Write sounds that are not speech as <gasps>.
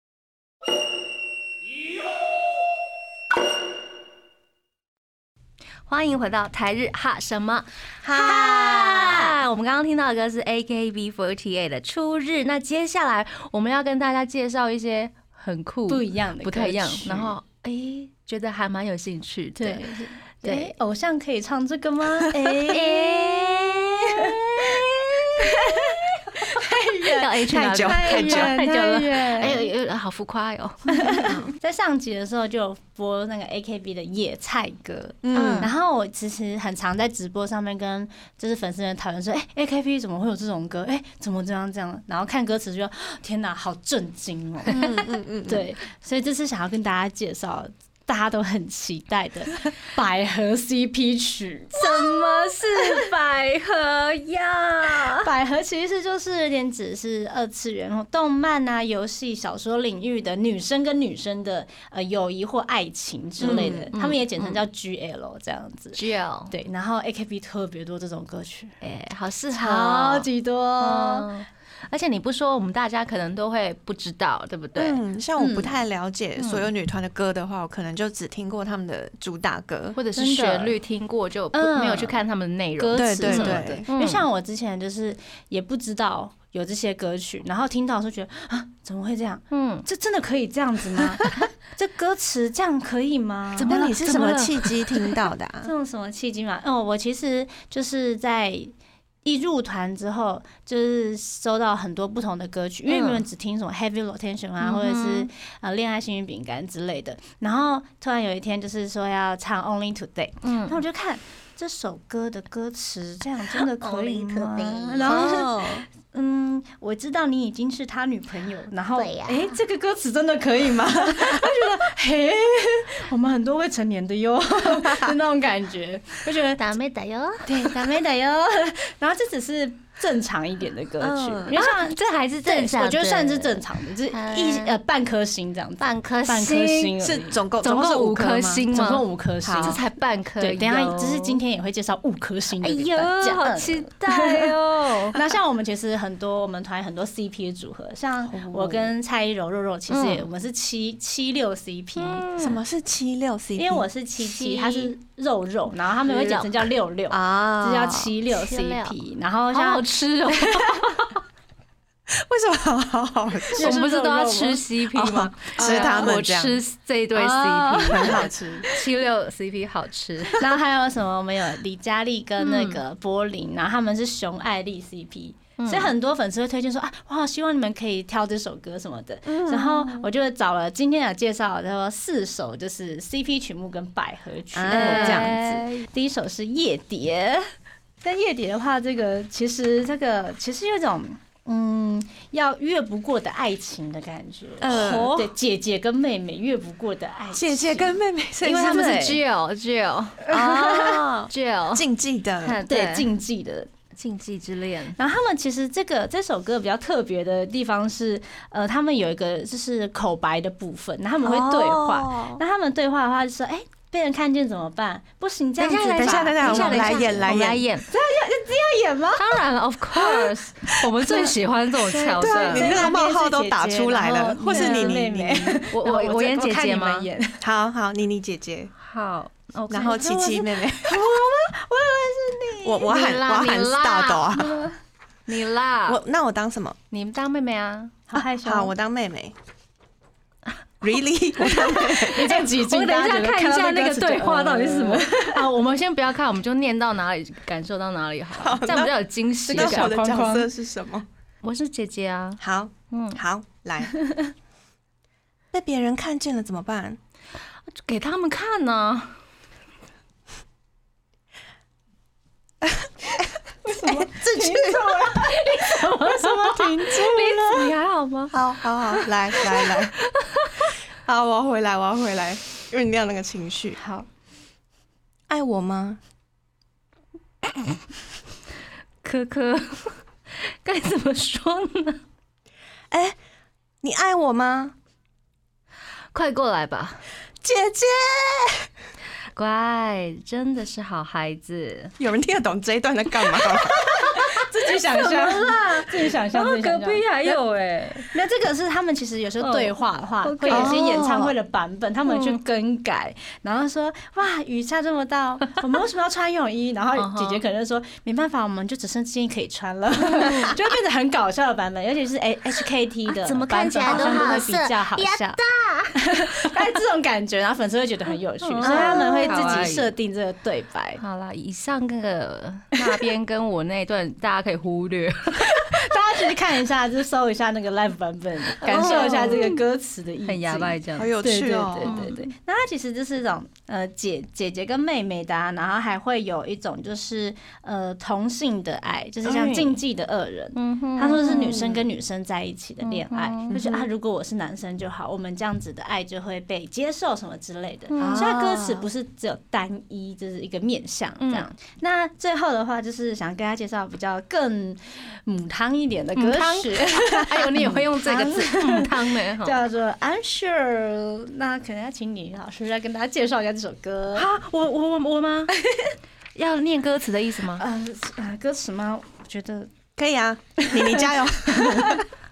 欢迎回到台日哈什么哈，哈！我们刚刚听到的歌是 AKB48 的《初日》，那接下来我们要跟大家介绍一些很酷、不一样的歌曲，不太一样，然后哎、觉得还蛮有兴趣的。对对对，偶像可以唱这个 <laughs> 吗？哎，要 H 太久太久太久了，远哎呦，哎呦好浮夸哟、 <laughs> 在上集的时候就有播那个 AKB 的野菜歌，嗯然后我其实很常在直播上面跟就是粉丝们讨论说，哎、a k b 怎么会有这种歌？哎、怎么这样这样？然后看歌词就， <gasps> 天哪，好震惊哦！嗯嗯嗯，对，所以这次想要跟大家介绍。大家都很期待的百合 CP 曲，什么是百合 <laughs> 呀？百合其实就是有点只是二次元或动漫啊、游戏、小说领域的女生跟女生的呃友谊或爱情之类的，嗯他们也简称嗯叫 GL 这样子。 Jill，对，然后 AKB 特别多这种歌曲，哎、好适合哦，超级多。嗯而且你不说，我们大家可能都会不知道，对不对？嗯，像我不太了解所有女团的歌的话，我可能就只听过他们的主打歌。或者是真的旋律听过就不、嗯没有去看他们的内容嗯歌。对词对什么的对，因为像我之前就是也不知道有这些歌曲，然后听到的时候觉得啊，怎么会这样？嗯，这真的可以这样子 <laughs> 吗？这歌词这样可以吗？怎么那了你是什怎么么了契机听到的 <laughs> 啊这？种什么契机嘛？哦，我其实就是在一入团之后，就是收到很多不同的歌曲，因为嗯原本只听什么 Heavy Rotation 啊，嗯哼或者是呃恋爱幸运饼干之类的，然后突然有一天就是说要唱 Only Today，嗯然后我就看。这首歌的歌词这样真的可以 Only 吗 Today？然后就是哦嗯，我知道你已经是他女朋友， <laughs> 然后对呀诶这个歌词真的可以吗？我觉得嘿，我们很多未成年的哟， <laughs> 就那种感觉，就觉得ダメだよ。对，打妹的哟。然后这只是正常一点的歌曲，嗯因为像这还是正常的，我觉得算是正常的，就是一嗯呃半颗星这样子，半颗半颗星，啊星而已是总共总是共五颗颗吗，星总吗？共五颗星好，这才半颗。对，等一下就是今。天也会介绍五颗星哎的给呦大，家。好期待哦！ <laughs> 那像我们其实很多，我们团很多 CP 的组合，像我跟蔡依柔、肉肉，其实也嗯我们是七七六 CP，什么是七六 CP？因为我是七七，七他是肉肉，然后他们会简称叫六六，啊，这叫七六七六 CP。然后 <laughs> 好好像 <laughs> 吃哦！为什么好好吃？我们不是都要肉吃肉 CP 吗？吃他们哦我这样吃这一对哦 CP，很好吃，七六 CP 好 <laughs> 吃。 <laughs> 然后还有什么？我们有李佳丽跟那个柏林，然后他们是熊爱丽 CP。所以很多粉丝会推荐说啊，我好希望你们可以挑这首歌什么的。然后我就找了今天有介绍的四首，就是 CP 曲目跟百合曲嗯目哎这样子。第一首是夜蝶，但夜蝶的话，这个其实这个其实有一种嗯要越不过的爱情的感觉。嗯对，姐姐跟妹妹越不过的爱情。姐姐跟妹妹，哎所以因为他们是 Jill Jill 哦 Jill，竞技嗯的，对禁忌的禁忌之恋，然后他们其实这个这首歌比较特别的地方是，呃，他们有一个就是口白的部分，然后他们会对话。哦那他们对话的话就说：“哎、被人看见怎么办？不行，这样子吧等一下等一下等一下，我们来演来我们演来演。要演吗？当然了，of course，我 <laughs> 们最喜欢这种桥 <laughs> 对啊，段你。那个冒号都打出来然后了，或是那你个你妹妹你，你我我我演姐姐吗？好好，你你姐姐，好，我看然后七七妹妹， <laughs> 我吗？我以为是你你，我我啦喊我喊你啦 star 的啊，你啦，我那我当什么？你们当妹妹啊，好害羞。好，我当妹妹。Really？我当妹妹你这样几我句，们等大一下家觉得看一下那个对话到底是什么看到那个歌词就。啊？我们先不要看，我们就念到哪里，感受到哪里好了，这样比较有惊喜那我感。的框角框色是什么？我是姐姐啊，好，嗯，好， <laughs> 来。被别人看见了怎么办？给他们看 <laughs> 呢。这句为什么停 <laughs> 住？你你还好吗？ <laughs> 好好好，来来 <laughs> 来，好，我要回来，我要回来，酝酿那个情绪。好，爱我吗？科科， <laughs> 该怎么说呢？哎、你爱我吗？快过来吧，姐姐，乖，真的是好孩子。有人听得懂这一段在干嘛？ <laughs> 自己想象，自己想象，自己想象。啊还有哎，那这个是他们其实有时候对话的话，哦会有一些哦演唱会的版本，他们去更改，然后说哇雨下这么 <laughs> 大，我们为什么要穿泳衣？然 <laughs> 后嗯哼姐姐可能说没办法，我们就只剩这件可以穿 <laughs> 了，就会变得很搞笑的版本，尤其是 H H K T 的版本、啊怎么看起来好都像都好会色比较好 <laughs> 笑，但是这种感觉，然后粉丝会觉得很有趣，所嗯以他们会好自啊己设定这个对白，好啦，以上那个那边跟我那一段，大家可以忽 <laughs> 略。大家去看一下，就搜一下那个 live 版本，感受一下这个歌词的意很牙境白这样好。有对趣哦！对对对对，那它其实就是一种呃姐姐姐跟妹妹的、啊，然后还会有一种就是呃同性的爱，就是像哎禁忌的恶人。嗯哼他说是女生跟女生在一起的恋爱，嗯就觉得啊，如果我是男生就好，我们这样子的爱就会被接受什么之类的。嗯所以它歌词不是只有单一，就是一个面向这样。那最后的话，就是想跟大家介绍比较更母汤一点的歌母汤曲。哎呦，你也会用这个字“嗯汤”呢？哈， <laughs> 叫做 I'm Sure。那可能要请李老师来跟大家介绍一下这首歌。啊，我我我我吗？ <laughs> 啊要念歌词的意思吗？呃呃，歌词吗？我觉得可以啊，你 <laughs> 你加油！